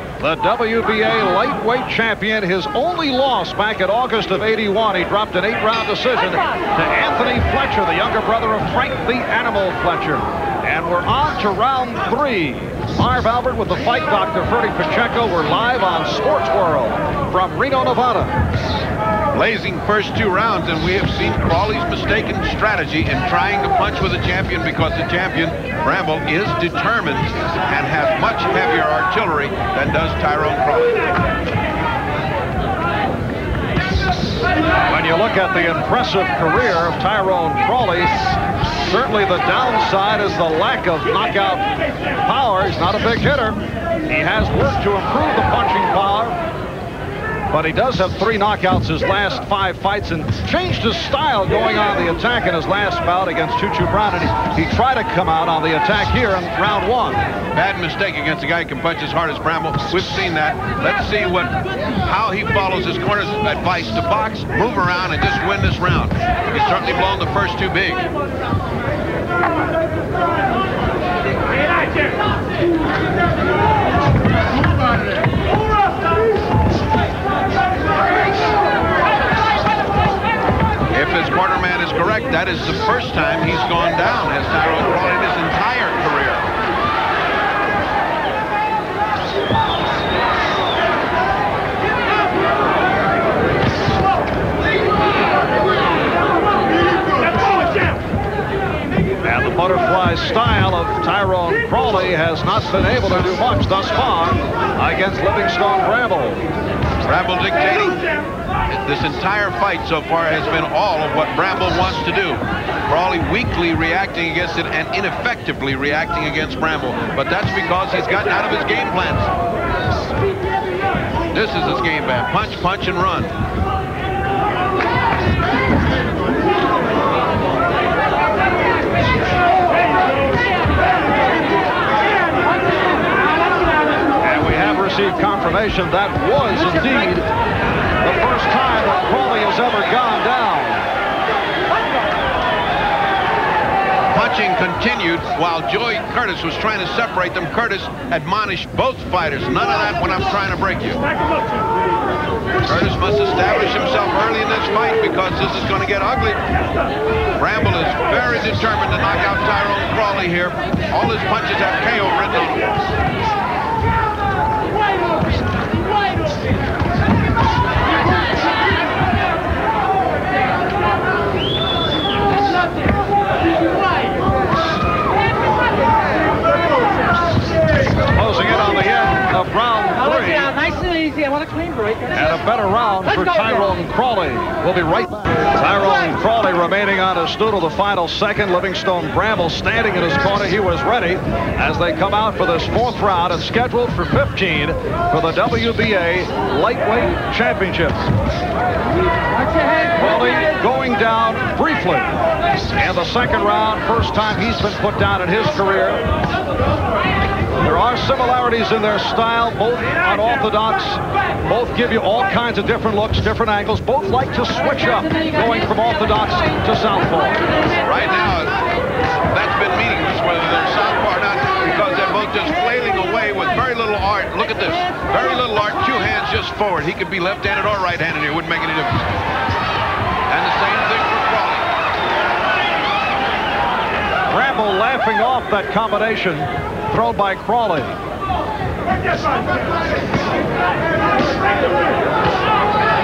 the WBA lightweight champion. His only loss back in August of 81. He dropped an eight-round decision to Anthony Fletcher, the younger brother of Frank the Animal Fletcher. We're on to round three. Marv Albert with the fight doctor, Ferdy Pacheco. We're live on Sports World from Reno, Nevada. Blazing first two rounds, and we have seen Crawley's mistaken strategy in trying to punch with the champion because the champion, Bramble, is determined and has much heavier artillery than does Tyrone Crawley. When you look at the impressive career of Tyrone Crawley, certainly the downside is the lack of knockout power. He's not a big hitter. He has worked to improve the punching power, but he does have three knockouts his last five fights and changed his style going on the attack in his last bout against Choo-Choo Brown. And he, he tried to come out on the attack here in round one. Bad mistake against a guy who can punch as hard as Bramble. We've seen that. Let's see what how he follows his corner's advice to box, move around, and just win this round. He's certainly blown the first two big. If his cornerman is correct, that is the first time he's gone down as Tyrone Crawley in his entire career. And the butterfly style of Tyrone Crawley has not been able to do much thus far against Livingstone Bramble. Bramble dictating this entire fight so far has been all of what Bramble wants to do. Crawley weakly reacting against it and ineffectively reacting against Bramble. But that's because he's gotten out of his game plans. This is his game plan. Punch, punch, and run. And we have received confirmation that was indeed the first time that Crawley has ever gone down. Punching continued while Joey Curtis was trying to separate them. Curtis admonished both fighters. None of that when I'm trying to break you. Curtis must establish himself early in this fight because this is going to get ugly. Bramble is very determined to knock out Tyrone Crawley here. All his punches have KO written on them. Thank you. Nice and easy. I want a clean break. And a better round Let's for Tyrone Crawley. We'll be right back. Tyrone Crawley remaining on his stool the final second. Livingstone Bramble standing in his corner. He was ready as they come out for this fourth round and scheduled for 15 for the WBA Lightweight Championship. Crawley going down briefly in the second round. First time he's been put down in his career. There are similarities in their style, both unorthodox. Both give you all kinds of different looks, different angles. Both like to switch up, going from orthodox to southpaw. Right now, that's been meaningless whether they're southpaw or not because they're both just flailing away with very little art. Look at this. Very little art, two hands just forward. He could be left-handed or right-handed. It wouldn't make any difference. And the same thing for Crawley. Bramble laughing off that combination thrown by Crawley.